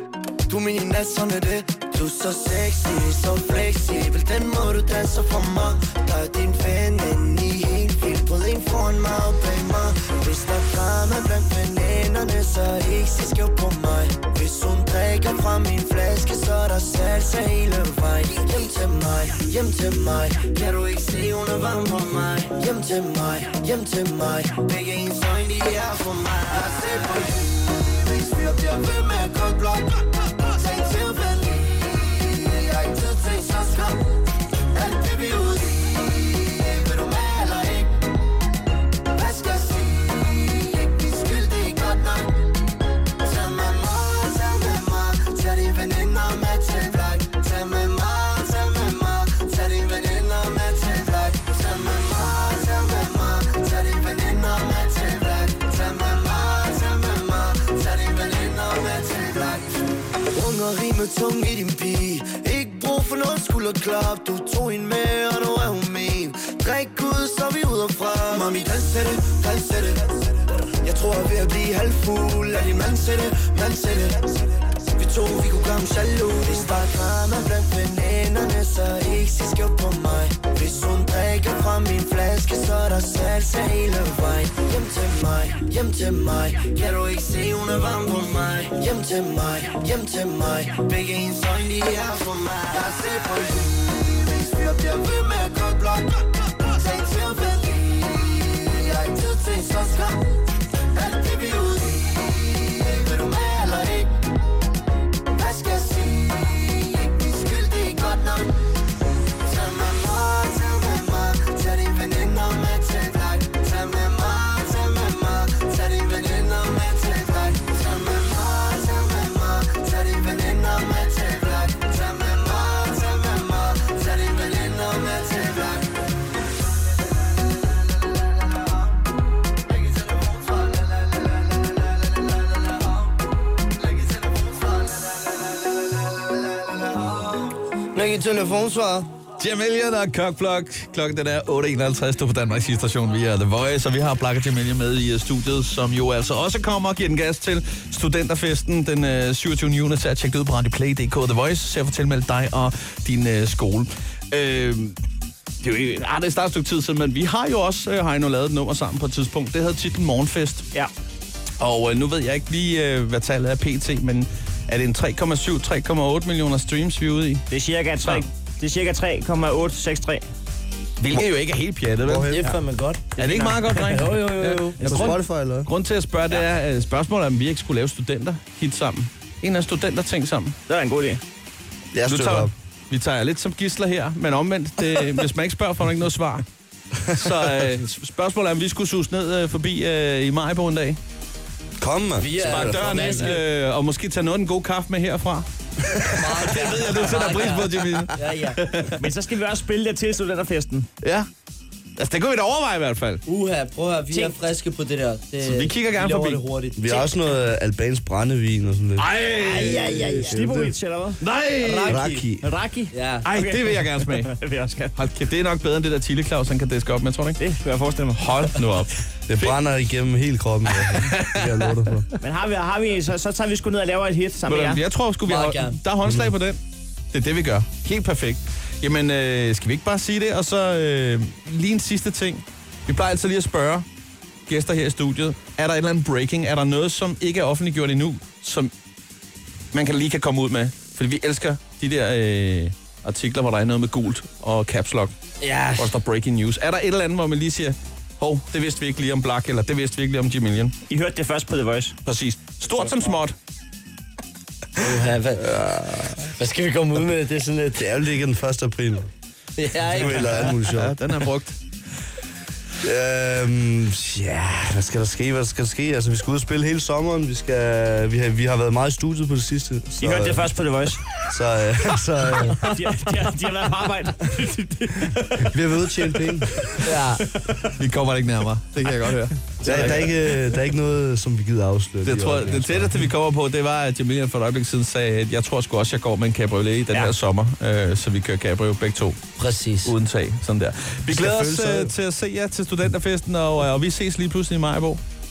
Du er min nat, sådan er det Du er så sexy, så fleksibel Den måde du danser for mig Der er din veninde i helt vildt Bryd en foran mig og bag mig Hvis der er drama blandt veninderne Så er det ikke så skæv på mig Hvis hun drikker fra min flaske Så er der salsa hele vejen Hjem til mig, hjem til mig Kan du ikke se, hun er varm på mig Hjem til mig, hjem til mig Begge ens øjne, de er for mig Jeg ser på hende Hvis vi bliver ved med at gå blot Tænk til venlig Jeg har ikke tid til en så skam Alt det vi er ude i Vil du med eller ikke? Hvad skal jeg sige? Ikke blive skyldig godt nok Tag med mig, tag med mig Tag dine veninder med til blok Tag med mig, tag med mig Tag dine veninder med til blok Tag med mig, tag med mig Tag dine veninder med til blok Tag med mig, tag med mig Tag dine veninder med til blok Ung og rig med tung i din pige Ikke brug for noget skulderklap Du tog hende med, og nu er hun min Drik ud, så er vi ud og fra Mami, dans til det, dans til det Jeg tror, jeg er ved at blive halvfuld Lad din mand til det, mand til det Vi to, vi kunne gøre ham jaloux Hvis der er drama blandt veninderne Så ikke sig skævt på mig Hvis hun drikker fra min flaske Så er der salsa hele vejen Hjem til mig, hjem til mig Kan du ikke se, hun er varm på mig Hjem til mig, hjem til mig Begge ens øjne, de er for mig Jeg ser på hende Hvis vi bliver ved med at gå blok Tænk til venlig Jeg har ikke tid til en så skam Alt det vi er ude i Vil du med eller ikke? Hvad skal jeg sige? Ikke blive skyldig godt nok Tag med mig, tag med mig Tag dine veninder med til blok Tag med mig, tag med mig Tag dine veninder med til blok Tag med mig, tag med mig Tag dine veninder med til blok Tag med mig, tag med mig Tag dine veninder med til blok Begge telefoner Når I telefonsvarer. Jamilian og Cockblock. Klokken den er 8.51. Du er på Danmarks station via The Voice, og vi har Black Jamilian med i øh, studiet, som jo altså også kommer og giver den gas til studenterfesten den øh, 27. juni. Så tjek det ud på radioplay.dk The Voice, så jeg får tilmeldt dig og din øh, skole. Øh, det er jo ikke, ah, det er snart et stykke tid siden, men vi har jo også, øh, Heino, lavet et nummer sammen på et tidspunkt. Det havde titlen Morgenfest. Ja. Og øh, nu ved jeg ikke lige, øh, hvad tallet er pt, men er det en 3,7-3,8 millioner streams, vi er ude i? Det er cirka 3. Så. Det er cirka 3,863. Hvilket jo ikke er helt pjattet, vel? Det er fandme godt. Er det ikke meget godt, dreng? Jo, jo, jo, jo. Ja. På Grund, Spotify, eller hvad? grund til at spørge, det er øh, spørgsmålet, om vi ikke skulle lave studenter hit sammen. En af studenter ting sammen. Det er en god idé. Jeg Nu støtter op. vi tager jer lidt som gidsler her, men omvendt, det, hvis man ikke spørger, får man ikke noget svar. Så øh, s- spørgsmålet er, om vi skulle sus ned øh, forbi øh, i maj på en dag. Kom, mand. Vi er Spark døren ind, øh, og måske tage noget af den gode kaffe med herfra. Det ved jeg, du sætter pris på, Jimmy. Ja, ja. Men så skal vi også spille det til studenterfesten. Ja. Altså, det kunne vi da overveje i hvert fald. Uha, prøv at høre, vi er Tænk. friske på det der. Det, Så vi kigger gerne vi laver forbi. det hurtigt. Vi har også noget øh, albansk brændevin og sådan lidt. Ej! Ja, ja, ja. Slibovic, eller hvad? Nej! Raki. Raki? Ja. Ej, det vil jeg gerne smage. Det vil jeg også gerne. Hold kæft, det er nok bedre end det der Tille Claus, han kan diske op med, tror du ikke? Det kunne jeg forestille mig. Hold nu op. Det brænder igennem hele kroppen. altså. Det kan jeg love dig for. Men har vi, har vi så, så tager vi sgu ned og laver et hit sammen med jer. Ja. Jeg tror sgu, vi har, Meget gerne. der er håndslag på den. Det er det, vi gør. Helt perfekt. Jamen, øh, skal vi ikke bare sige det? Og så øh, lige en sidste ting. Vi plejer altid lige at spørge gæster her i studiet, er der et eller andet breaking? Er der noget, som ikke er offentliggjort endnu, som man kan lige kan komme ud med? Fordi vi elsker de der øh, artikler, hvor der er noget med gult og caps lock, Ja, hvor der står breaking news. Er der et eller andet, hvor man lige siger, hov, det vidste vi ikke lige om Black, eller det vidste vi ikke lige om Jimillion? I hørte det først på The Voice. Præcis. Stort som småt. uha, hvad, hvad skal vi komme ud med? Det er sådan lidt... øh, Det er jo ikke den 1. april. Ja, Nu ikke? eller alt muligt sjovt. Ja, den er brugt. Øhm, ja, hvad skal der ske? Hvad skal der ske? Altså, vi skal ud og spille hele sommeren. Vi, skal, vi, har, vi har været meget i studiet på det sidste. Så, I hørte det øh, først på The Voice. Så, øh, så øh, De har, de har, de har været på arbejde. vi har været ude at tjene penge. Ja. Vi kommer det ikke nærmere. Det kan jeg godt høre. Der, der, er ikke, der er ikke noget, som vi gider afsløre. Det, lige tror, i øjeblikket. det tætteste, vi kommer på, det var, at Jamilian for et øjeblik siden sagde, at jeg tror sgu også, jeg går med en cabriolet i den Ja. her sommer. Øh, så vi kører cabrio begge to, Præcis. uden tag. Sådan der. Vi glæder føles os ad. øh, til at se jer til studenterfesten, og, øh, og vi ses lige pludselig i Majbo.